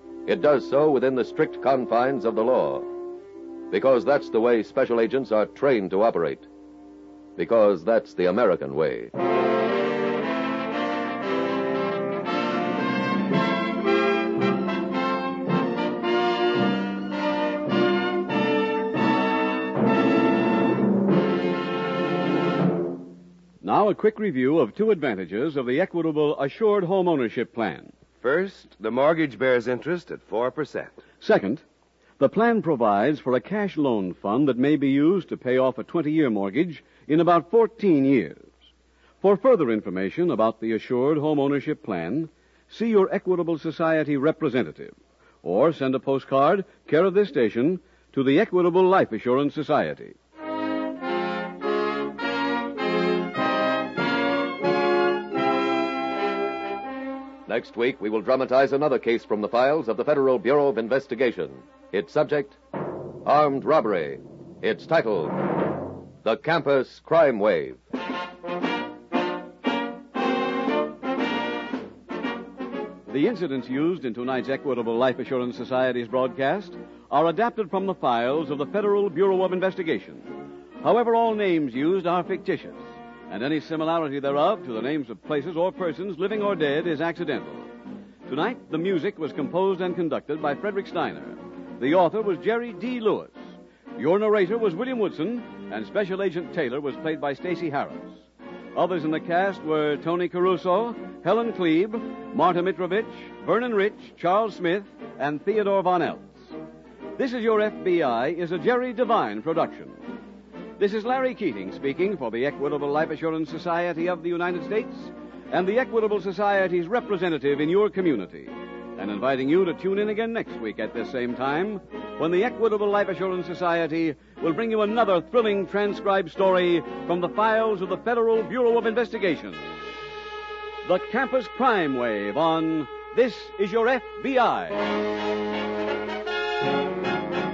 it does so within the strict confines of the law. Because that's the way special agents are trained to operate. Because that's the American way. Now, a quick review of two advantages of the Equitable Assured Home Ownership Plan. First, the mortgage bears interest at 4%. Second, the plan provides for a cash loan fund that may be used to pay off a 20 year mortgage in about 14 years. For further information about the Assured Home Ownership Plan, see your Equitable Society representative or send a postcard, care of this station, to the Equitable Life Assurance Society. Next week, we will dramatize another case from the files of the Federal Bureau of Investigation. Its subject, armed robbery. Its title, The Campus Crime Wave. The incidents used in tonight's Equitable Life Assurance Society's broadcast are adapted from the files of the Federal Bureau of Investigation. However, all names used are fictitious, and any similarity thereof to the names of places or persons, living or dead, is accidental. Tonight, the music was composed and conducted by Frederick Steiner. The author was Jerry D. Lewis. Your narrator was William Woodson, and Special Agent Taylor was played by Stacy Harris. Others in the cast were Tony Caruso, Helen Kleeb, Marta Mitrovich, Vernon Rich, Charles Smith, and Theodore Von Eltz. This is Your FBI is a Jerry Devine production. This is Larry Keating speaking for the Equitable Life Assurance Society of the United States and the Equitable Society's representative in your community, and inviting you to tune in again next week at this same time when the Equitable Life Assurance Society will bring you another thrilling transcribed story from the files of the Federal Bureau of Investigation. The Campus Crime Wave on This Is Your FBI.